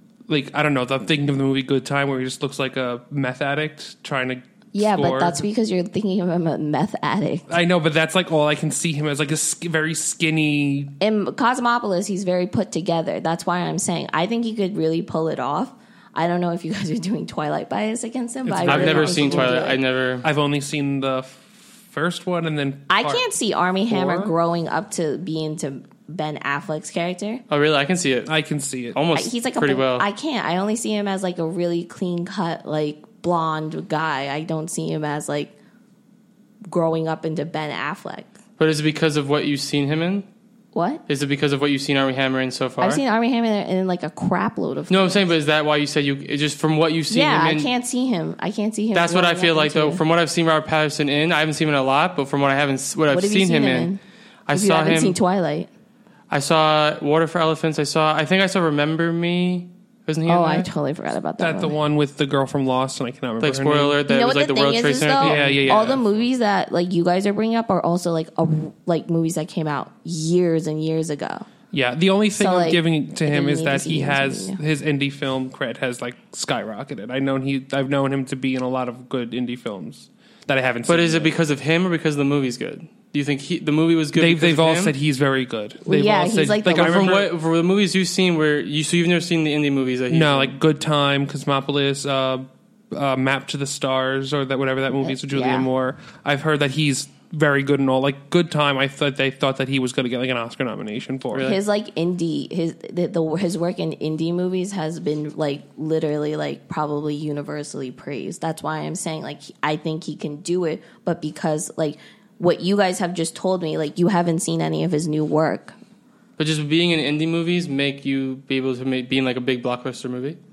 like I don't know. I'm thinking of the movie Good Time, where he just looks like a meth addict trying to. it. Yeah, but score. that's because you're thinking of him a meth addict. I know, but that's like all I can see him as like a sk- very skinny. in Cosmopolis, he's very put together. That's why I'm saying I think he could really pull it off. I don't know if you guys are doing Twilight bias against him, but I It's- really I've never don't seen think he would Twilight. do I it. never. I've only seen the f- first one, and then I part- can't see Army Hammer Four? growing up to be into Ben Affleck's character. Oh, really? I can see it I can see it. I- almost. He's like pretty a, bl- well. I can't. I only see him as like a really clean cut, like blonde guy. I don't see him as like growing up into Ben Affleck. but is it because of what you've seen him in? What? Is it because of what you've seen Army Hammer in so far? I've seen Army Hammer in like a crap load of. no, I'm saying, but is that why you said you it just from what you've seen yeah, him I in? can't see him. I can't see him. That's what I growing feel up like though. into- From what I've seen Robert Patterson in, I haven't seen him in a lot, but from what I haven't s- what I've What have you seen, him, in, I If you saw haven't him. seen Twilight. I saw Water for Elephants. I saw. I think I saw Remember Me. Wasn't he? in Oh, I that? totally forgot about that. That the movie. one with the girl from Lost, and I cannot remember. like her spoiler name. alert. That You know was what like the the, World thing Trade is, is Center. though, Yeah, yeah, yeah. all the movies that like you guys are bringing up are also like a, like movies that came out years and years ago. Yeah, the only thing So, I'm like, giving to I him didn't is need that to see he him has to be- his indie film cred has like skyrocketed. I known he, I've known him to be in a lot of good indie films that I haven't. But seen is it yet. because of him or because the movie's good? Do you think he, the movie was good? they've because they've of all him? said he's very good? They've Well, yeah, all he's said like the- I But from remember what from the movies you've seen, where you so you've never seen the indie movies that he's no in. like Good Time, Cosmopolis, uh, uh, Map to the Stars, or that whatever that movie is with Julianne Yeah. Moore. I've heard that he's very good and all. Like Good Time, I thought they thought that he was going to get like an Oscar nomination for. it. Really? His like indie his the, the his work in indie movies has been like literally like probably universally praised. That's why I'm saying like he- I think he can do it, but because like what you guys have just told me, like you haven't seen any of his new work. But just being in indie movies make you be able to make, be in like a big blockbuster movie.